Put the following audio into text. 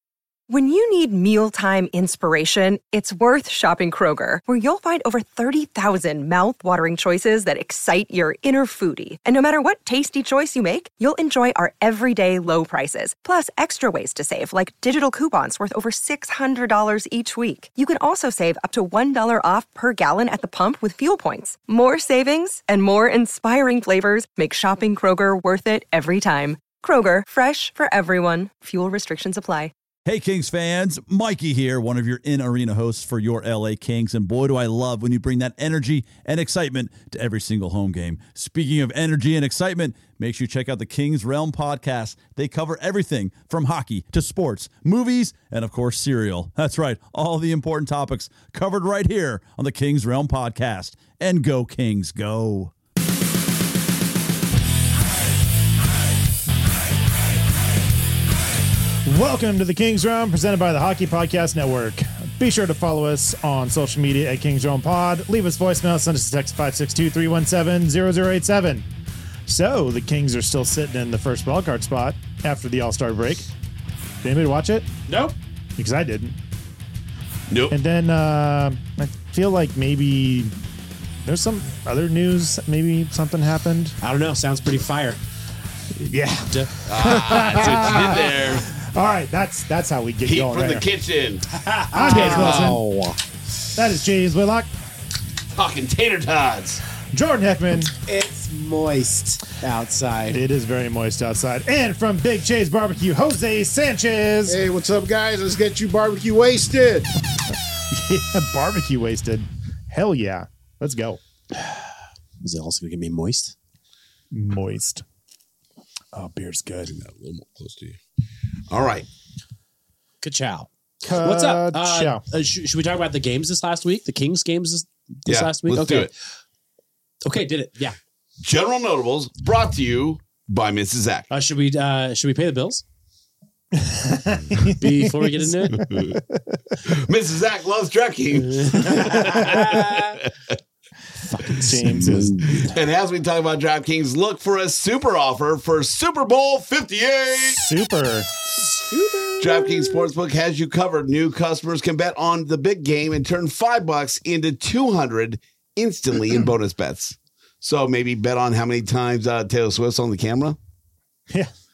When you need mealtime inspiration, it's worth shopping Kroger, where you'll find over 30,000 mouthwatering choices that excite your inner foodie. And no matter what tasty choice you make, you'll enjoy our everyday low prices, plus extra ways to save, like digital coupons worth over $600 each week. You can also save up to $1 off per gallon at the pump with fuel points. More savings and more inspiring flavors make shopping Kroger worth it every time. Kroger, fresh for everyone. Fuel restrictions apply. Hey, Kings fans, Mikey here, one of your in arena hosts for your LA Kings. And boy, do I love when you bring that energy and excitement to every single home game. Speaking of energy and excitement, make sure you check out the Kings Realm podcast. They cover everything from hockey to sports, movies, and of course, cereal. That's right, all the important topics covered right here on the Kings Realm podcast. And go, Kings, go. Welcome to the Kings Round, presented by the Hockey Podcast Network. Be sure to follow us on social media at Kings Round Pod. Leave us voicemail, send us a text 562 317 0087. So the Kings are still sitting in the first wildcard spot after the All Star break. Did anybody watch it? Nope. Because I didn't. Nope. And then uh, I feel like maybe there's some other news. Maybe something happened. I don't know. Sounds pretty fire. Yeah. Ah, D- Ah, That's what you did there. All right. That's that's how we get Heat going. from right the here. kitchen. I'm James Wilson. That is James Whitlock. Talking tater tots. Jordan Heckman. It's moist outside. It is very moist outside. And from Big Chase Barbecue, Jose Sanchez. Hey, what's up, guys? Let's get you barbecue wasted. Barbecue wasted. Hell yeah. Let's go. Is it also going to be moist? Moist. Oh, beer's good. A little more close to you. All right. Ka-chow. What's up? Ka-chow. Uh, sh- should we talk about the games this last week? The Kings games this, this Yeah, last week? let's do okay. it. Okay, did it. Yeah. General Notables brought to you by Mrs. Zach. Uh, should we uh, should we pay the bills? Before we get into it? Mrs. Zach loves trekking. James is. and as we talk about DraftKings, look for a super offer for Super Bowl 58. Super. DraftKings Sportsbook has you covered. New customers can bet on the big game and turn five bucks into 200 instantly in bonus bets. So maybe bet on how many times uh, Taylor Swift's on the camera. Yeah.